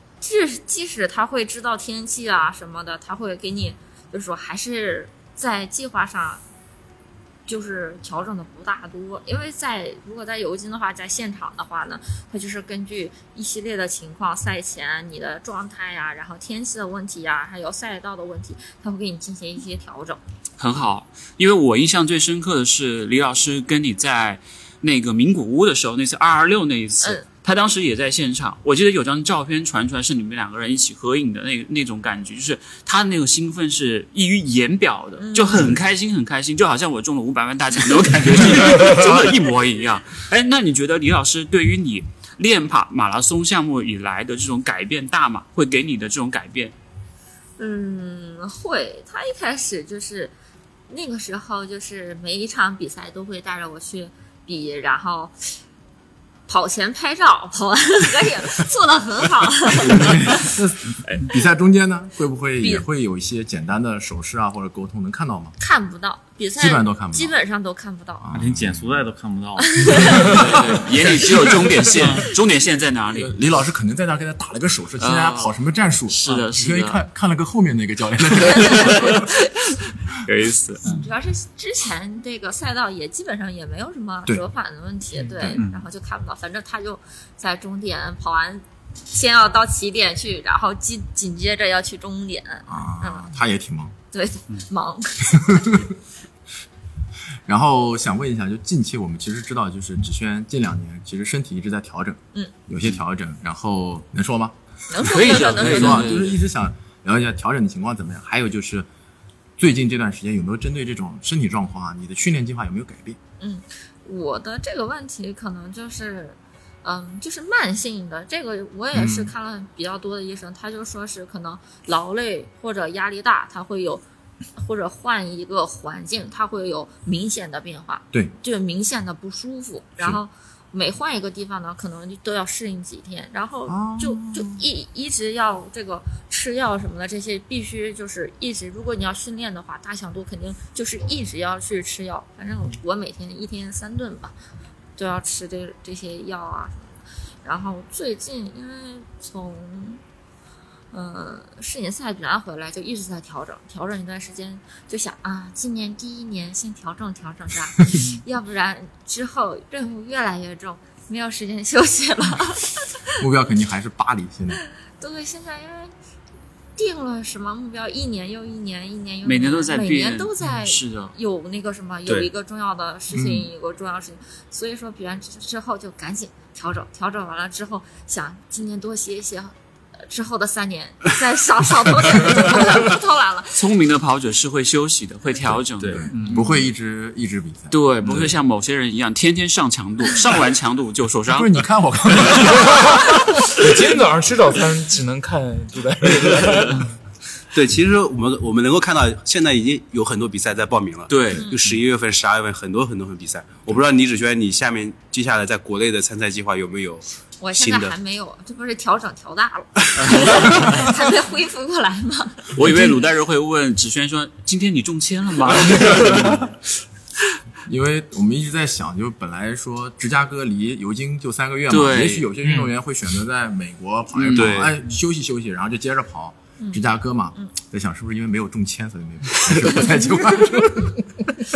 即即使他会知道天气啊什么的，他会给你就是说还是在计划上就是调整的不大多，因为在如果在尤金的话，在现场的话呢，它就是根据一系列的情况，赛前你的状态呀、然后天气的问题呀、还有赛道的问题，它会给你进行一些调整。很好，因为我印象最深刻的是李老师跟你在那个名古屋的时候，那次二二六那一次，嗯他当时也在现场。我记得有张照片传出来是你们两个人一起合影的那那种感觉，就是他的那种兴奋是溢于言表的，就很开心很开心，就好像我中了五百万大奖那种感觉，真的，一模一样。 哎，那你觉得李老师对于你练跑马拉松项目以来的这种改变大吗？会给你的这种改变？嗯，会。他一开始就是那个时候，就是每一场比赛都会带着我去比，然后跑前拍照，跑完 合影，做的很好。哎比赛中间呢，会不会比也会有一些简单的手势啊或者沟通能看到吗？看不到比赛，基本上都看不到啊基本上都看不到。连减速带都看不到。眼里只有终点线， 终点线在哪里？李老师可能在那儿给他打了个手势，听大家跑什么战术。嗯是的啊是的因为看看了个后面那个教 练的，有意思。主要是之前这个赛道也基本上也没有什么对嗯折返的问题，对，对然后就看不到。反正他就在终点跑完，先要到起点去，然后紧紧接着要去终点，嗯啊，他也挺忙。对，忙。然后想问一下，就近期我们其实知道，就是芷萱近两年其实身体一直在调整，嗯，有些调整，然后能说吗？能说可以能讲说能可以啊说是讲吧？呃对对对就是一直想了解调整的情况怎么样，还有就是最近这段时间有没有针对这种身体状况啊，你的训练计划有没有改变？我的这个问题可能就是，嗯，就是慢性的。这个我也是嗯看了比较多的医生，他就说是可能劳累或者压力大，他会有，或者换一个环境，他会有明显的变化，对，就明显的不舒服。然后每换一个地方呢，可能就都要适应几天，然后哦就就一一直要这个吃药什么的，这些必须就是一直。如果你要训练的话，大强度肯定就是一直要去吃药。反正我每天一天三顿吧，都要吃这这些药啊什么的。然后最近因为从呃世锦赛比完回来，就一直在调整，调整一段时间，就想啊，今年第一年先调整调整着，要不然之后任务越来越重，没有时间休息了。 目标肯定还是巴黎，现在对，现在因为定了什么目标，一年又一年，一年又一每年都在每变，嗯年都在是的，有那个什么，有一个重要的事嗯情，有个重要事情，所以说比完之之后就赶紧调整，调整完了之后想今年多歇一歇。呃之后的三年再少少偷点，不偷懒不偷懒了。 聪明的跑者是会休息的，会调整的，对嗯不会一直一直比赛。对，不会像某些人一样天天上强度，上完强度就受伤不是。你看我刚才我今天早上吃早餐只能看比赛， 对，其实我们我们能够看到，现在已经有很多比赛在报名了。，对，就十一月份、十二月份，很多很多很多比赛。我不知道李芷轩，你下面接下来在国内的参赛计划有没有？我现在新的还没有，这不是调整调大 了，还没恢复过来吗？我以嗯为鲁大人会问芷轩说：“今天你中签了吗因为我们一直在想，就本来说芝加哥离尤金就三个月嘛，对也许有些运动员会选择在美国跑一嗯跑，对哎，休息休息，然后就接着跑。芝加哥嘛，在想是不是因为没有中签，所以没有，还是不太计划。